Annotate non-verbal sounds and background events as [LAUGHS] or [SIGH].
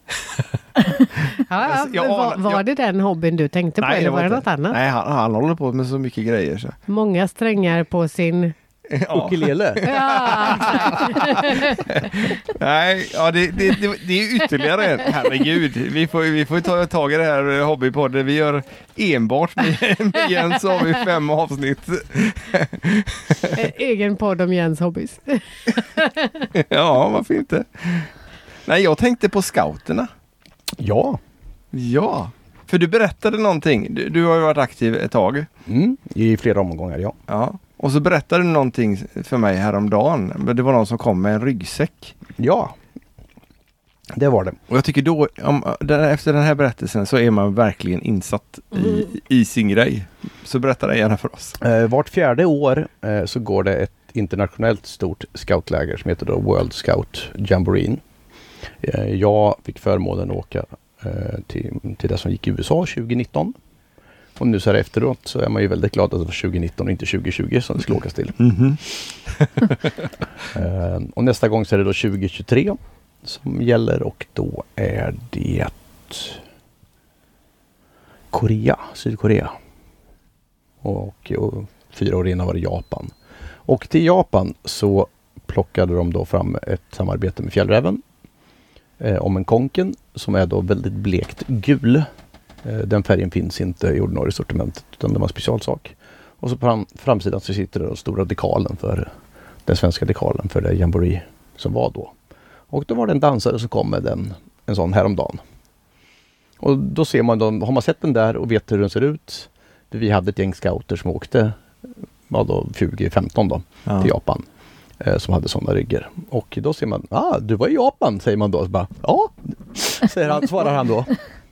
Ja, ja, Alltså, Jag men var, anar- var jag- det den hobbyn du tänkte på eller var det inte- något annat? Nej, han, han håller på med så mycket grejer. Så. Många strängar på sin... [LAUGHS] Ja. Ukulele. Ja, [LAUGHS] Nej, ja, det, det, det, det är ytterligare en. Herregud, vi får, vi får ta tag i det här eh, hobbypodden. Vi gör enbart med, med Jens har vi fem avsnitt. eh, egen podd om Jens hobbys. Ja, varför inte? Nej, jag tänkte på scouterna. Ja. Ja, för du berättade någonting. Du, du har ju varit aktiv ett tag. Mm. I flera omgångar, ja. Ja. Och så berättade du någonting för mig häromdagen. Men Det var någon som kom med en ryggsäck. Ja. Det var det. Och jag tycker då, om, där, efter den här berättelsen så är man verkligen insatt Mm. i, i sin grej. Så berätta det gärna för oss. Eh, vart fjärde år eh, så går det ett internationellt stort scoutläger som heter då World Scout Jamboreen. Eh, jag fick förmånen att åka eh, till, till det som gick i USA 2019. Och nu så här efteråt så är man ju väldigt glad att det var 2019 och inte 2020 som det skulle åkas till. [LAUGHS] Eh, och nästa gång så är det då 2023 som gäller och då är det Korea, Sydkorea. Och, och fyra år innan var det Japan. Och till Japan så plockade de då fram ett samarbete med Fjällräven eh, om en konken som är då väldigt blekt gul. Eh, den färgen finns inte i ordinarie sortimentet utan det var en specialsak. Och så på fram, framsidan så sitter den stora dekalen för den svenska dekalen för det jamboree som var då. Och då var det en dansare som kom med den, en sån häromdagen. Och då ser man, dem- har man sett den där och vet hur den ser ut. För vi hade ett gäng scouter som åkte, vad då, 2015 då, Ja. till Japan. Eh, som hade sådana ryggar. Och då ser man, ah, du var i Japan, säger man då. Så bara, ja, [LAUGHS] säger han, svarar han då.